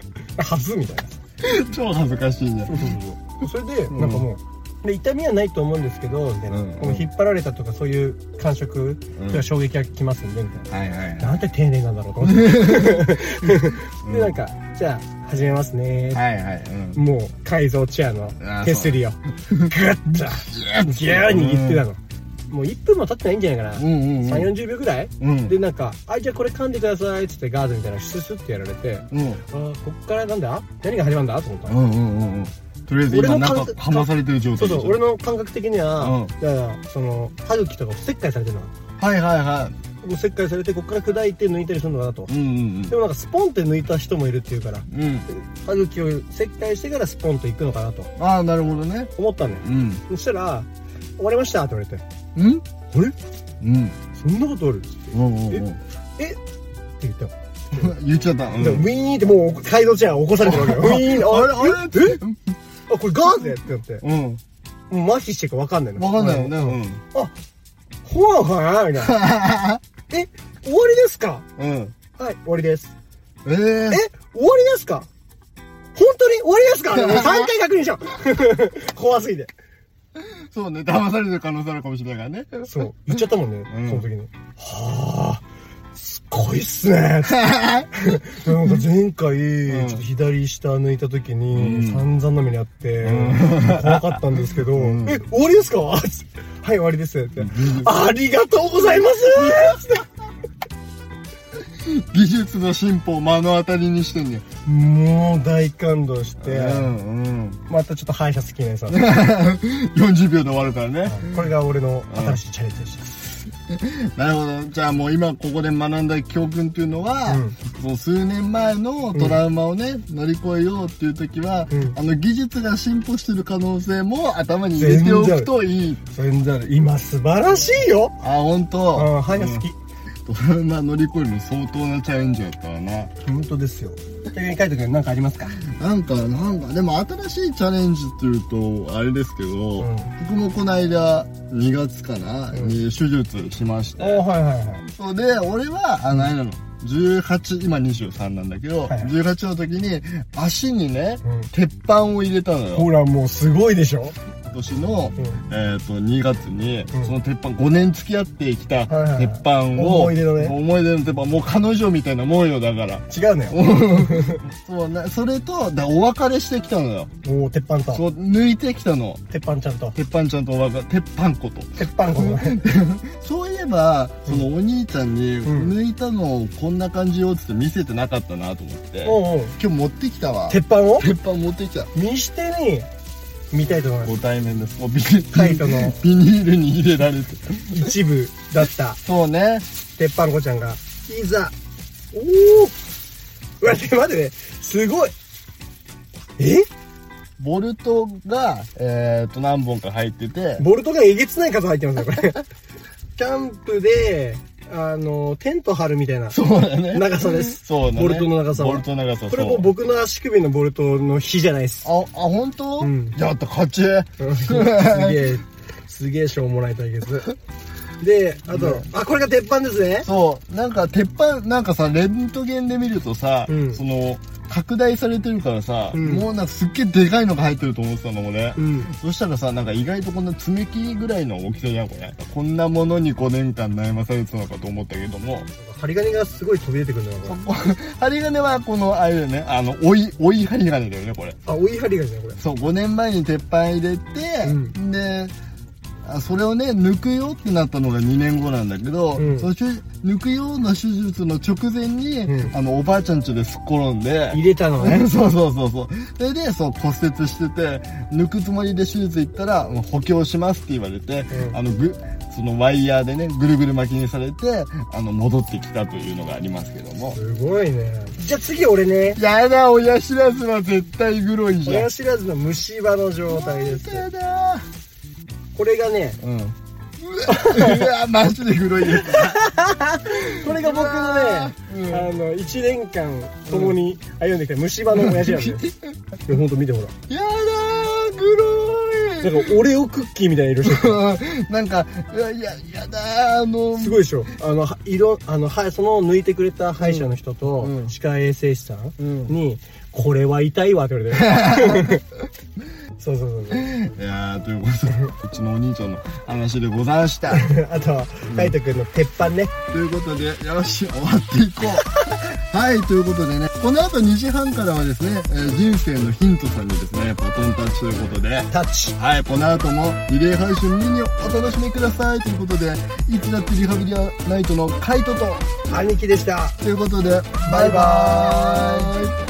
なはずみたいな超恥ずかしいね。それでなんかもうで痛みはないと思うんですけどみたいなうんうんこの引っ張られたとかそういう感触うんが衝撃がきますんでみたいなはいはいなんて丁寧なんだろうと 思って。で、なんか、じゃあ、始めますね。はいはい。うん。もう、改造チェアの手すりを、グッと、ギュー握ってたの。もう1分も経ってないんじゃないかうな。んうんうん。 3、40秒ぐらいうんで、なんか、あ、じゃあこれ噛んでくださいっつってガードみたいなのススってやられて、あうん。ーこっからなんだ何が始まるんだと思ったうの。んうんうんうん。とりあえず俺今のなん感か覚かまされてる状そ態うでしそょう、俺の感覚的にはうん、だから、その、歯茎とか不切開されてるの。はいはいはもう切開されてここから砕いて抜いたりするのかなと、うんうんでもなんかスポンって抜いた人もいるっていうからうんうん歯茎を切開してからスポンと行くのかなとああなるほどね思ったんだようんそしたら「終わりました」って言われてう「んあれうんそんなことある?」っておうおうおう言ったの言っちゃった、うん、でもウィーンってもうサイドチェア起こされてるわけよウィーン あれあれええあこれガーゼってなってうんもう麻痺してるか分かんないのわかんないよねあほらほらみたいな え終わりですかうん、うん、はい終わりですえええ終わりですか本当に終わりですか ?3 回確認しよう 怖すぎて。そうね騙されてる可能性あるかもしれないからねそう。言っちゃったもんね、うんその時に。はあ、すごいっすね。 なんか前回、んちょっと左下抜いた時うんに、散々な目にあって、う怖かったんですけど、うんえ、終わりですか はい、終わりですって。ありがとうございます技術の進歩を目の当たりにしてんねもう大感動して、うんうんまたちょっと歯医者好きなやつだった40秒で終わるからね、これが俺の新しいチャレンジでした。なるほどじゃあもう今ここで学んだ教訓っていうのは、うんその数年前のトラウマをね、乗り越えようっていう時は、うんあの技術が進歩してる可能性も頭に入れておくといい全然ある今素晴らしいよあ本当あ歯医者好き、うんトラウマ乗り越えるの相当なチャレンジやったわな本当ですよ逆に海斗君何かありますかなんかなんかでも新しいチャレンジっていうとあれですけど、うん僕もこの間2月かな、に手術しましてはいはいはいそうで、俺は、あの、あれなの。18、今23なんだけど、はい18の時に、足にね、うん鉄板を入れたのよ。ほらもうすごいでしょ今年の、うんえっ、と、2月に、うんその鉄板、5年付き合ってきたはいはい鉄板を、思い出のね思い出の鉄板、もう彼女みたいなもんよ、だから。違うのよそうね、それと、だお別れしてきたのよ。おお鉄板とそう、抜いてきたの。鉄板ちゃんと鉄板ちゃんとお別れ、鉄板子と。鉄板このねそういえば、そのお兄ちゃんに、うん抜いたのをこんな感じよっつって見せてなかったなと思って。おうおう今日持ってきたわ鉄板を鉄板持ってきた見手に見たいと思いまごす対面ですこうビニカイトのビニールに入れられて一部だったそうね鉄板子ちゃんがいざおおうわ待って待ってねすごいえボルトがえー、っと何本か入っててボルトがえげつない数入ってますよ、これ。キャンプで、あの、テント張るみたいなそうだね長さです。そうだねボルトの長さはボルトの長さこれもうそう僕の足首のボルトの比じゃないです。ああ本当、うんやった勝ちすげ え、すげえ賞もらいたいです。で、あと、あ、これが鉄板ですね。そうなんか鉄板なんかさレントゲンで見るとさ、うんその拡大されてるからさ、うんもうなんかすっげえでかいのが入ってると思ってたのもね、うん。そしたらさ、なんか意外とこんな爪切りぐらいの大きさじゃん、これ。こんなものに5年間悩まされてたのかと思ったけども。 針金がすごい飛び出てくるんだな、これ。針金は、この、あれだよね、あの、追い、追い針金だよね、これ。あ、追い針金だね、これ。そう、5年前に鉄板入れて、うんで、あそれをね、抜くよってなったのが2年後なんだけど、うんその手抜くような手術の直前に、うんあの、おばあちゃん家ですっ転んで、入れたのね。 そうそうそうそう。それで、そう骨折してて、抜くつもりで手術行ったら、もう補強しますって言われて、うんあの、ぐ、そのワイヤーでね、ぐるぐる巻きにされて、あの、戻ってきたというのがありますけども。すごいね。じゃあ次俺ね。やだ、親知らずは絶対グロいじゃん。親知らずの虫歯の状態です。やだこれがね、うん。う わ、うわマジでグロいやつだ。これが僕のね、うわあの1年間共に歩んできた虫歯の親父なんだよ、 いやほんと見てほらやだー、グロい。なんかオレオクッキーみたいな色してるうん なんか、いや、いややだー、あの、すごいでしょあのは色あのはその抜いてくれた歯医者の人と、うん歯科衛生士さんうんに、これは痛いわ」って言わ れてそうそうそうそういやー、ということで、うちのお兄ちゃんの話でございま した。あとは海斗君の鉄板ねということで、よし、終わっていこ う。はい、ということでね、この後2時半からはですね、えー人生のヒントさんにですね、バトンタッチということで、タッチはい、この後もリレー配信見にお楽しみくださいということで、いつだってリハビリはナイトのカイトと、兄貴でしたということで、バイババイバーイ